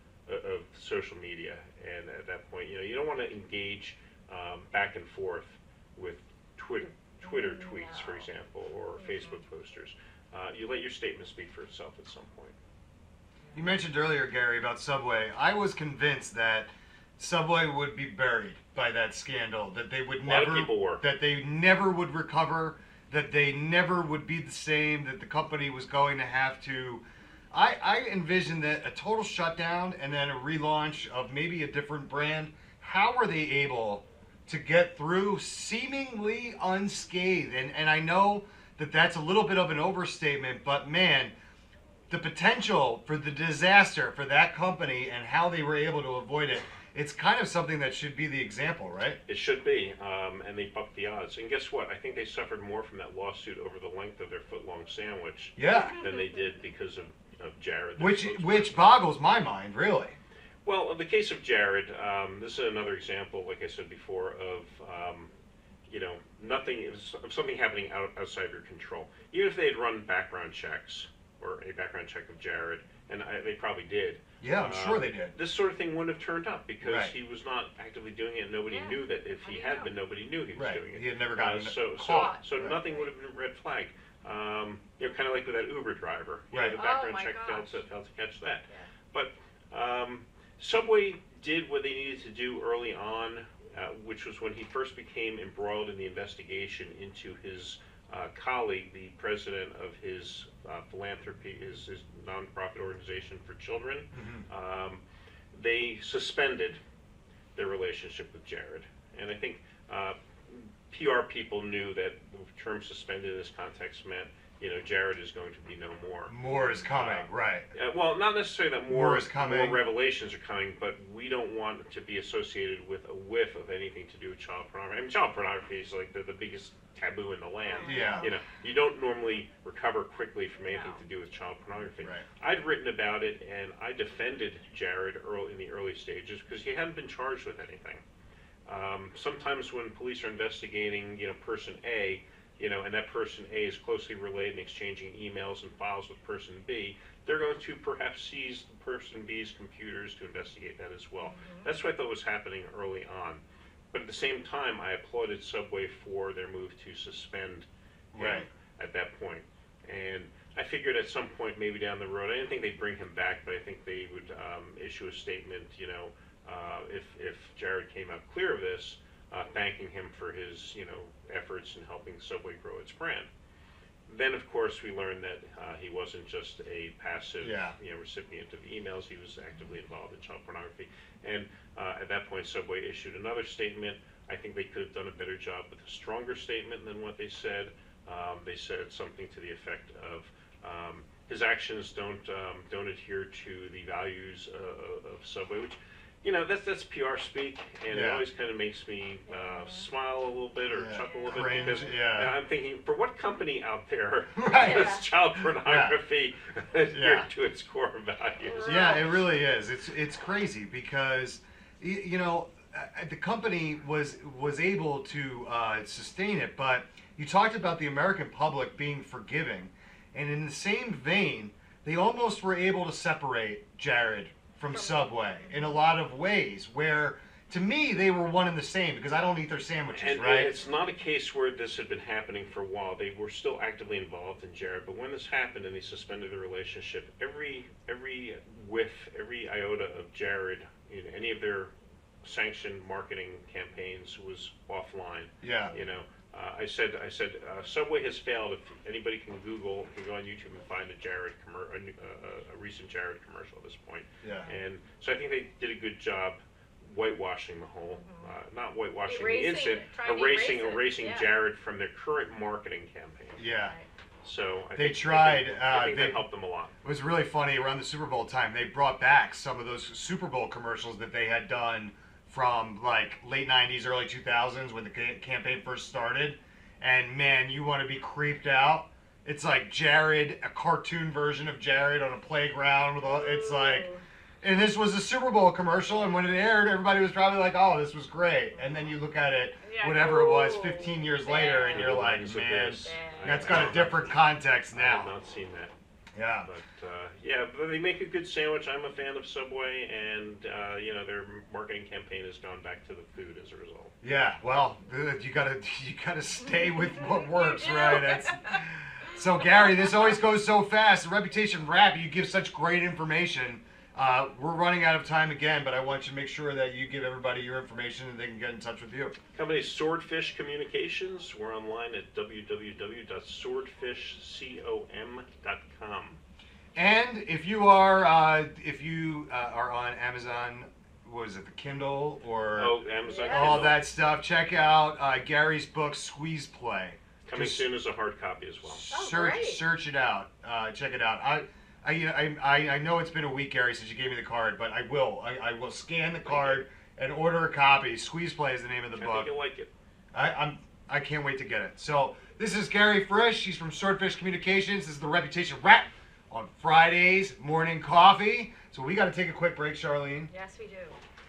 of, of social media, and at that point, you know, you don't want to engage um, back and forth with Twitter, Twitter tweets, for example, or Facebook posters. Uh, you let your statement speak for itself at some point. You mentioned earlier, Gary, about Subway. I was convinced that Subway would be buried by that scandal, that they would A lot of never, that they never would recover, that they never would be the same, that the company was going to have to. I, I envisioned that a total shutdown and then a relaunch of maybe a different brand. How were they able to get through seemingly unscathed? And, and I know that that's a little bit of an overstatement, but man, the potential for the disaster for that company and how they were able to avoid it, it's kind of something that should be the example, right? It should be, um, and they bucked the odds. And guess what? I think they suffered more from that lawsuit over the length of their foot-long sandwich Yeah. than they did because of, of Jared. Which which boggles my mind, really. Well, in the case of Jared, um, this is another example, like I said before, of um, you know nothing is of something happening out, outside your control. Even if they had run background checks or a background check of Jared, and I, they probably did. Yeah, I'm uh, sure they did. This sort of thing wouldn't have turned up because Right. he was not actively doing it. and Nobody Yeah. knew that if How he you had know? been, nobody knew he was Right. doing it. He had never Uh, gotten so caught. so so Right. nothing would have been a red flag. Um, you know, kind of like with that Uber driver. You know, Right. the Oh background my check failed gosh. to, failed to catch that. Yeah. But um, Subway did what they needed to do early on, uh, which was when he first became embroiled in the investigation into his uh, colleague, the president of his uh, philanthropy, his, his nonprofit organization for children. Um, they suspended their relationship with Jared, and I think uh, PR people knew that the term suspended in this context meant, you know, Jared is going to be no more. More is coming, Uh, right? Uh, well, not necessarily that more, More is coming. more revelations are coming, but we don't want to be associated with a whiff of anything to do with child pornography. I mean, child pornography is like the, the biggest taboo in the land. Yeah. You know, you don't normally recover quickly from anything No. to do with child pornography. Right. I'd written about it, and I defended Jared early in the early stages because he hadn't been charged with anything. Um, sometimes when police are investigating, you know, person A, you know, and that person A is closely related and exchanging emails and files with person B, they're going to perhaps seize the person B's computers to investigate that as well. That's what I thought was happening early on. But at the same time, I applauded Subway for their move to suspend him Right. at that point. And I figured at some point, maybe down the road, I didn't think they'd bring him back, but I think they would um, issue a statement, you know, uh, if, if Jared came out clear of this, uh, thanking him for his, you know, efforts in helping Subway grow its brand. Then, of course, we learned that uh, he wasn't just a passive, Yeah. you know, recipient of emails. He was actively involved in child pornography. And uh, at that point, Subway issued another statement. I think they could have done a better job with a stronger statement than what they said. Um, they said something to the effect of um, his actions don't um, don't adhere to the values uh, of Subway, which you know, that's that's PR speak, and it Yeah. always kind of makes me uh, smile a little bit or Yeah. chuckle a little Cringe, bit because yeah. I'm thinking, for what company out there Right. is child pornography adhered Yeah. to its core values? Yeah, it really is. It's it's crazy because y- you know uh, the company was was able to uh, sustain it, but you talked about the American public being forgiving, and in the same vein, they almost were able to separate Jared from Subway in a lot of ways. Where to me they were one and the same because I don't eat their sandwiches, And, and right? it's not a case where this had been happening for a while. They were still actively involved in Jared, but when this happened and they suspended the relationship, every every whiff, every iota of Jared, in any of their sanctioned marketing campaigns was offline. Yeah. You know, uh, I said I said uh, Subway has failed. If anybody can Google, can go on YouTube and find a Jared commer- a, new- uh, a recent Jared commercial at this point. Yeah. And so I think they did a good job whitewashing the whole, uh, not whitewashing Erasing- the incident, trying to erasing erase it, erasing yeah. Jared from their current marketing campaign. yeah. So I They think, tried, I think, uh, I think they- that helped them a lot. It was really funny around the Super Bowl time. They brought back some of those Super Bowl commercials that they had done from like late 90s, early 2000s when the campaign first started. And man, you want to be creeped out. It's like Jared, a cartoon version of Jared on a playground with all, it's like, and this was a Super Bowl commercial. And when it aired, everybody was probably like, oh, this was great. And then you look at it, Yeah. whatever it was, 15 years later, and you're like, man, this. That's got a different context now." I have now. not seen that. Yeah. But uh, yeah, but they make a good sandwich. I'm a fan of Subway, and uh, you know their marketing campaign has gone back to the food as a result. Yeah, well, you gotta you gotta stay with what works, right? That's, so Gary, this always goes so fast. The reputation rap, you give such great information. Uh, we're running out of time again, but I want you to make sure that you give everybody your information and they can get in touch with you. Company Swordfish Communications. We're online at www.swordfishcom.com. And if you are uh, if you uh, are on Amazon, was it, the Kindle or Oh, Amazon. Yeah. all Kindle. that stuff, check out uh, Gary's book Squeeze Play. coming Just- soon as a hard copy as well. Oh, search great. search it out. Uh, check it out. I, I, you know, I, I, I know it's been a week, Gary, since you gave me the card, but I will. I, I will scan the card and order a copy. Squeeze Play is the name of the I book. think you'll like it. I, I'm I can't wait to get it. So this is Gary Frisch. He's from Swordfish Communications. This is the Reputation Rap on Fridays morning coffee. So we got to take a quick break, Charlene. Yes, we do.